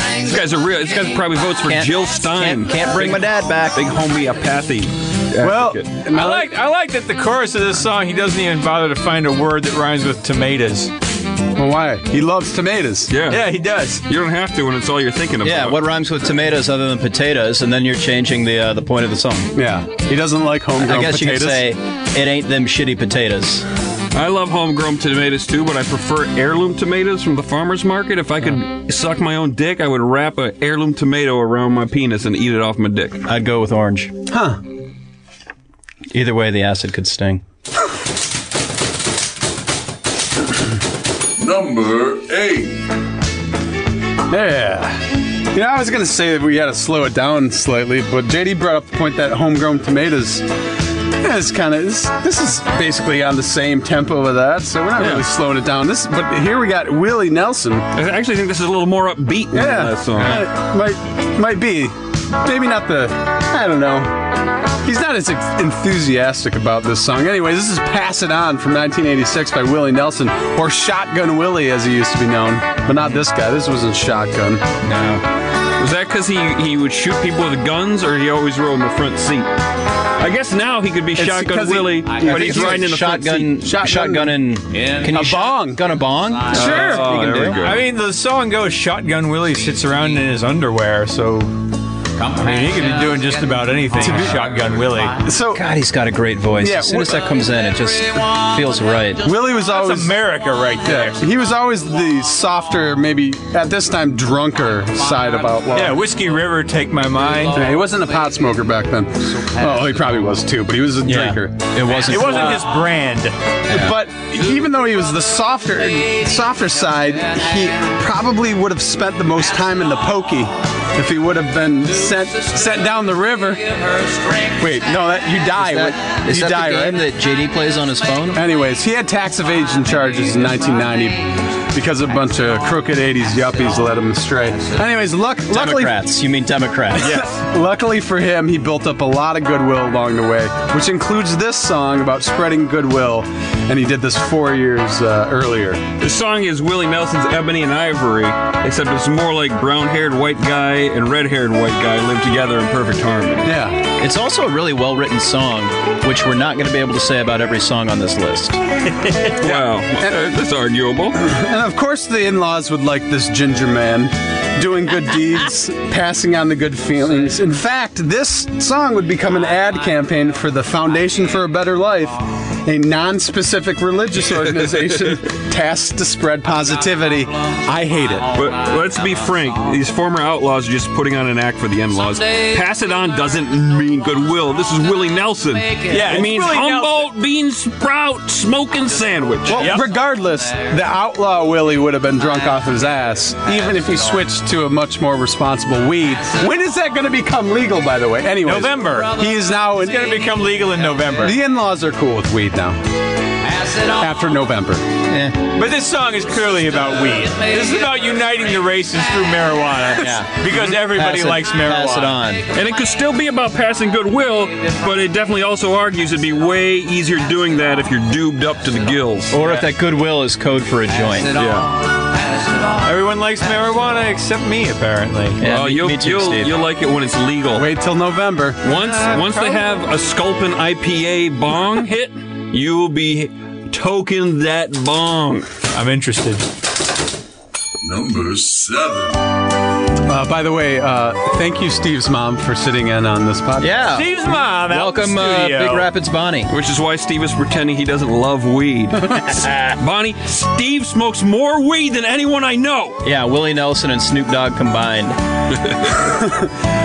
These guys are real. These guys probably votes for Can't- Jill Stein. can't- can't bring Big- my dad back. Big homeopathy. uh, well, I like I like that the chorus of this song he doesn't even bother to find a word that rhymes with tomatoes. well, why? He loves tomatoes. Yeah. Yeah, he does. You don't have to when it's all you're thinking about. yeah, what rhymes with tomatoes other than potatoes? And then you're changing the uh, the point of the song. Yeah. He doesn't like homegrown I guess potatoes. you could say it ain't them shitty potatoes. I love homegrown tomatoes too, but I prefer heirloom tomatoes from the farmer's market. If I could suck my own dick, I would wrap a heirloom tomato around my penis and eat it off my dick. I'd go with orange. Huh. Either way, the acid could sting. Number eight. Yeah. You know, I was gonna say that we had to slow it down slightly, but JD brought up the point that homegrown tomatoes yeah, is kind of this, this is basically on the same tempo of that, so we're not really slowing it down. This, but here we got Willie Nelson. I actually think this is a little more upbeat than Yeah, that song. uh, might might be, maybe not the. I don't know. He's not as ex- enthusiastic about this song. Anyways, this is "Pass It On" from 1986 by Willie Nelson, or Shotgun Willie as he used to be known, but not this guy. This wasn't Shotgun. Was that because he, he would shoot people with guns, or he always rode in the front seat? I guess now he could be Shotgun 'cause he- Willie, I- I but think he's he riding in the front shotgun, seat. Shotgun- shotgun, and can you A bong. Uh, Gun a bong? Sure. You Oh, can there do. we go. I mean, the song goes Shotgun Willie sits around in his underwear, so. I mean, he could be doing just about anything. Shotgun Willie. So God, he's got a great voice. Yeah, as soon as that comes in, it just feels right. Willie was That's always America right there. Yeah, he was always the softer, maybe at this time drunker side about love. Yeah, Whiskey River, Take My Mind. Yeah, he wasn't a pot smoker back then. Oh, he probably was too, but he was a drinker. It wasn't. It wasn't his brand. But even though he was the softer, softer side, he probably would have spent the most time in the pokey if he would have been sent sent down the river. Wait, no, that you die. That, when- is you that die, the game right? that JD plays on his phone? Anyways, he had tax evasion charges in 1990 because a bunch of crooked 80s yuppies led him astray. Anyways, luck, luckily, Democrats. You mean Democrats? luckily for him, he built up a lot of goodwill along the way, which includes this song about spreading goodwill, and he did this four years uh, earlier. The song is Willie Nelson's Ebony and Ivory, except it's more like brown-haired white guy and red-haired white guy live together in perfect harmony. Yeah, It's also a really well written song, which we're not going to be able to say about every song on this list. Wow, that's arguable. and of course the in-laws would like this ginger man doing good deeds, passing on the good feelings. In fact, this song would become an ad campaign for the Foundation for a Better Life. A non specific religious organization tasked to spread positivity. I hate it. But let's be frank, these former outlaws are just putting on an act for the in-laws. Pass it on doesn't mean goodwill. This is Willie Nelson. Yeah, it it's means Willie Humboldt bean sprout smoking sandwich. Well, Yep. regardless, the outlaw Willie would have been drunk off his ass, even if he switched to a much more responsible weed. When is that going to become legal, by the way? Anyway, November. He is now. It's going to become legal in November. the in-laws are cool with weed now. After November, But this song is clearly about weed. This is about uniting the races through marijuana. Yeah. Because everybody Pass it- likes marijuana. Pass it on. and it could still be about passing goodwill, but it definitely also argues it'd be way easier doing that if you're dubed up to the gills. Uh, Or if that goodwill is code for a joint. Yeah. Everyone likes marijuana except me, apparently. Yeah, well, me- you'll, me too, you'll- Steve. you'll like it when it's legal. wait till November. Once Uh, once they have a Sculpin IPA bong hit, you'll be token that bong. I'm interested. Number seven. Uh, by the way, uh, thank you, Steve's mom, for sitting in on this podcast. yeah. Steve's mom. out in Welcome, the uh, studio. Big Rapids Bonnie. Which is why Steve is pretending he doesn't love weed. Bonnie, Steve smokes more weed than anyone I know. Yeah, Willie Nelson and Snoop Dogg combined.